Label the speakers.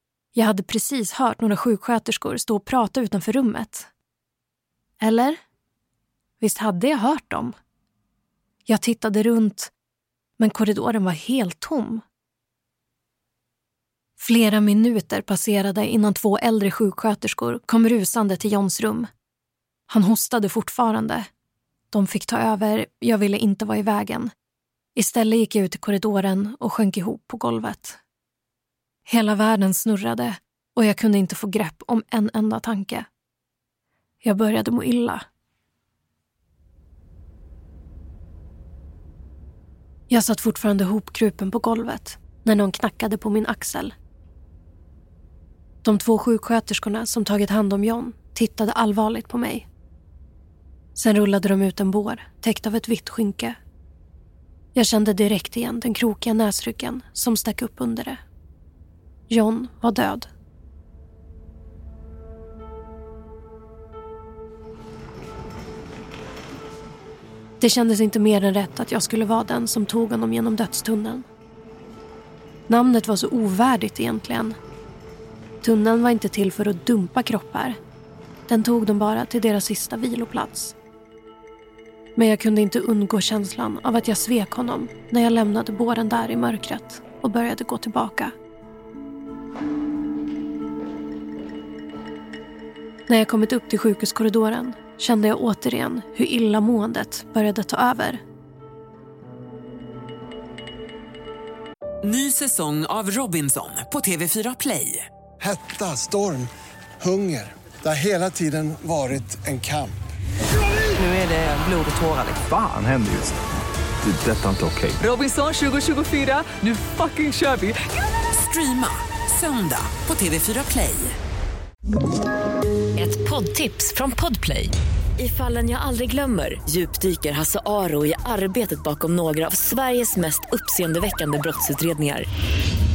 Speaker 1: Jag hade precis hört några sjuksköterskor stå och prata utanför rummet. Eller? Visst hade jag hört dem? Jag tittade runt, men korridoren var helt tom. Flera minuter passerade innan två äldre sjuksköterskor kom rusande till Johns rum. Han hostade fortfarande. De fick ta över, jag ville inte vara i vägen. Istället gick jag ut i korridoren och sjönk ihop på golvet. Hela världen snurrade och jag kunde inte få grepp om en enda tanke. Jag började må illa. Jag satt fortfarande hopkrupen på golvet när någon knackade på min axel. De två sjuksköterskorna som tagit hand om John tittade allvarligt på mig. Sen rullade de ut en bår täckt av ett vitt skynke. Jag kände direkt igen den krokiga näsryggen som stack upp under det. John var död. Det kändes inte mer än rätt att jag skulle vara den som tog honom genom dödstunneln. Namnet var så ovärdigt egentligen. Tunneln var inte till för att dumpa kroppar. Den tog dem bara till deras sista viloplats. Men jag kunde inte undgå känslan av att jag svek honom när jag lämnade båren där i mörkret och började gå tillbaka. När jag kommit upp till sjukhuskorridoren kände jag återigen hur illamåendet började ta över.
Speaker 2: Ny säsong av Robinson på TV4 Play.
Speaker 3: Hetta, storm, hunger. Det har hela tiden varit en kamp.
Speaker 2: Nu är det blod och tårar.
Speaker 4: Fan händer just det. Det är detta inte okej.
Speaker 2: Robinson 2024, nu fucking kör vi! Streama söndag på TV4 Play.
Speaker 5: Ett poddtips från Podplay. I fallen jag aldrig glömmer djupdyker Hasse Aro i arbetet bakom några av Sveriges mest uppseendeväckande brottsutredningar